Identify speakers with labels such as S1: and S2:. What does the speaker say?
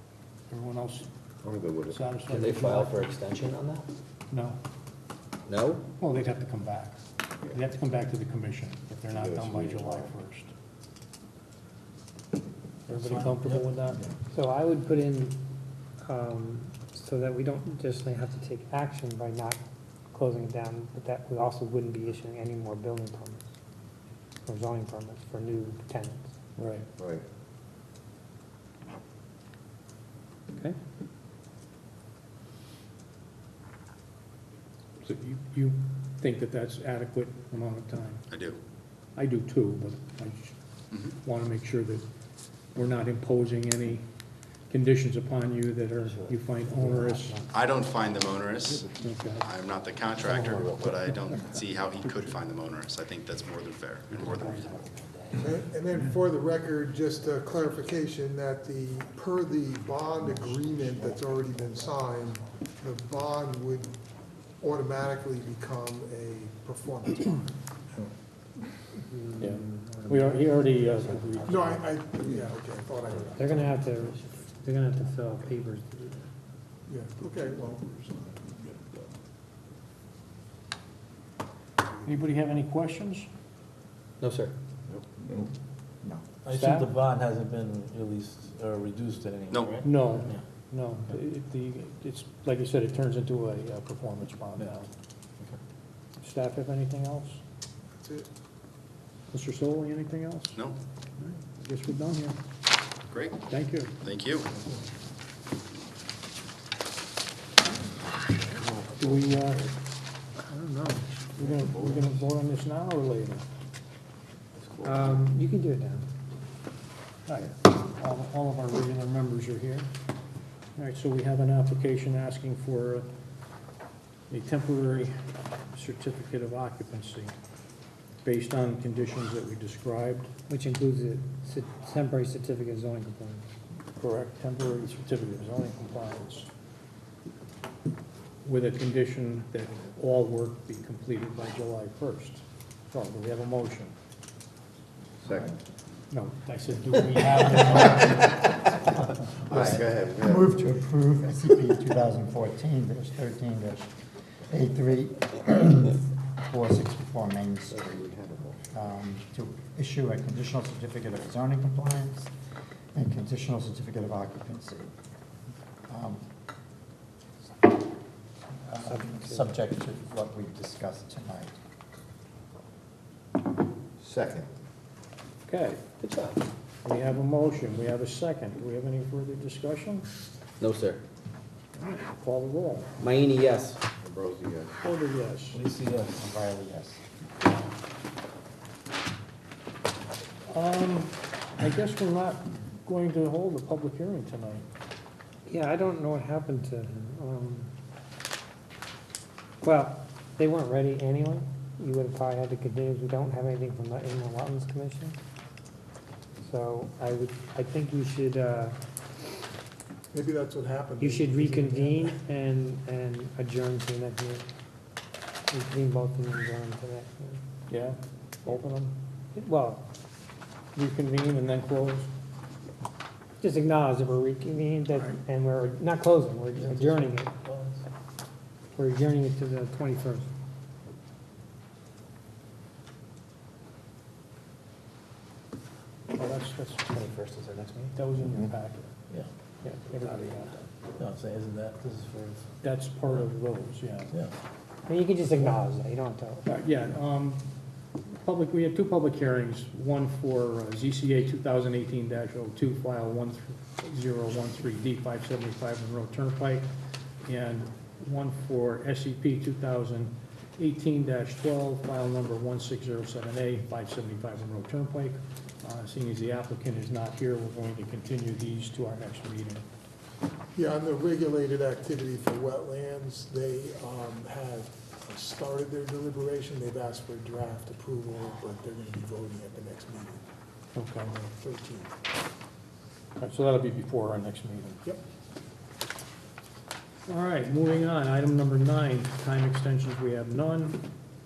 S1: Everyone else
S2: I'm good with it.
S1: satisfied?
S3: Can they
S1: with
S3: file
S1: July?
S3: for extension on that?
S1: No.
S3: No?
S1: Well, they'd have to come back. They'd have to come back to the commission if they're not
S2: Yeah,
S1: done
S2: it's
S1: by
S2: really
S1: July
S2: July.
S1: 1st. Everybody comfortable with that?
S4: So I would put in, um, so that we don't just have to take action by not closing it down, but that we also wouldn't be issuing any more building permits or zoning permits for new tenants.
S1: Right.
S2: Right.
S1: Okay. So you, you think that that's adequate amount of time?
S5: I do.
S1: I do too, but I just want to make sure that we're not imposing any conditions upon you that are, you find onerous.
S5: I don't find them onerous.
S1: Okay.
S5: I'm not the contractor, but I don't see how he could find them onerous. I think that's more than fair and more than reasonable.
S6: And and then for the record, just a clarification that the, per the bond agreement that's already been signed, the bond would automatically become a performance bond.
S1: Yeah. We are, he already, uh, agreed.
S6: No, I, I, yeah, okay, I thought I heard that.
S4: They're gonna have to, they're gonna have to fill out papers to do that.
S6: Yeah, okay, well,
S1: anybody have any questions?
S3: No, sir.
S7: I assume
S1: Staff?
S7: the bond hasn't been released or reduced at any
S5: No.
S7: point, right?
S1: No,
S7: Yeah.
S1: no, It- the, it's, like you said, it turns into a uh, performance bond now. Staff have anything else?
S6: that's it.
S1: Mr. Solly, anything else?
S5: No?
S1: Guess we're done here.
S5: Great.
S1: Thank you.
S5: Thank you.
S1: Do we, uh, I don't know, we're gonna, we're gonna vote on this now or later?
S4: Um, you can do it now.
S1: All right, all, all of our regular members are here. All right, so we have an application asking for a temporary certificate of occupancy based on conditions that we described.
S4: Which includes a cer- temporary certificate of zoning compliance.
S1: Correct. Temporary certificate of zoning compliance. With a condition that all work be completed by July first. So do we have a motion?
S2: Second.
S1: No, I said, do we have
S2: All right, go ahead. go ahead.
S8: Move to approve SCP 2014-13-83, 464 Main Street, um, to issue a conditional certificate of zoning compliance and conditional certificate of occupancy. Um, uh, Subject to what we discussed tonight.
S2: Second.
S1: a, okay,
S3: Good job.
S1: we have a motion, we have a second, do we have any further discussion?
S3: No, sir.
S1: Call the roll.
S3: Mayini, yes.
S2: Ambrosi, yes.
S1: Porter, yes.
S7: Lisa, yes.
S8: O'Reilly, yes.
S1: Um, I guess we're not going to hold a public hearing tonight.
S4: Yeah, I don't know what happened to him. Um, Well, they weren't ready anyway. You would have probably had to continue, we don't have anything from the Inland Wetlands Commission. So I would, I think you should, uh,
S6: Maybe that's what happened.
S4: you should reconvene and, and adjourn to the next meeting. Reconvene both and adjourn to the next meeting.
S1: Yeah, open them,
S4: Well,
S1: reconvene and then close.
S4: just acknowledge that we're reconvened that- and we're not closing, we're adjourning it. We're adjourning it to the twenty-first.
S1: Well, that's, that's,
S3: Twenty-first is our next meeting? Mm-hmm.
S1: that was in your packet.
S7: Yeah,
S1: Yeah, everybody got that.
S7: no, I'm saying, isn't that, this is for,
S1: That's part of those, yeah.
S7: yeah.
S4: And you can just acknowledge that, you don't have to.
S1: Uh, Yeah, um, public, we had two public hearings, one for uh, ZCA 2018-02, file 1013D 575 Monroe Turnpike, and one for E SCP 2018-12, file number 1607A 575 Monroe Turnpike. Uh, Seeing as the applicant is not here, we're going to continue these to our next meeting.
S6: Yeah, on the regulated activity for wetlands, they um, have started their deliberation. They've asked for draft approval, but they're going to be voting at the next meeting,
S1: Okay.
S6: on the 13th.
S1: So that'll be before our next meeting.
S6: Yep.
S1: All right, moving on, item number nine, time extensions, we have none.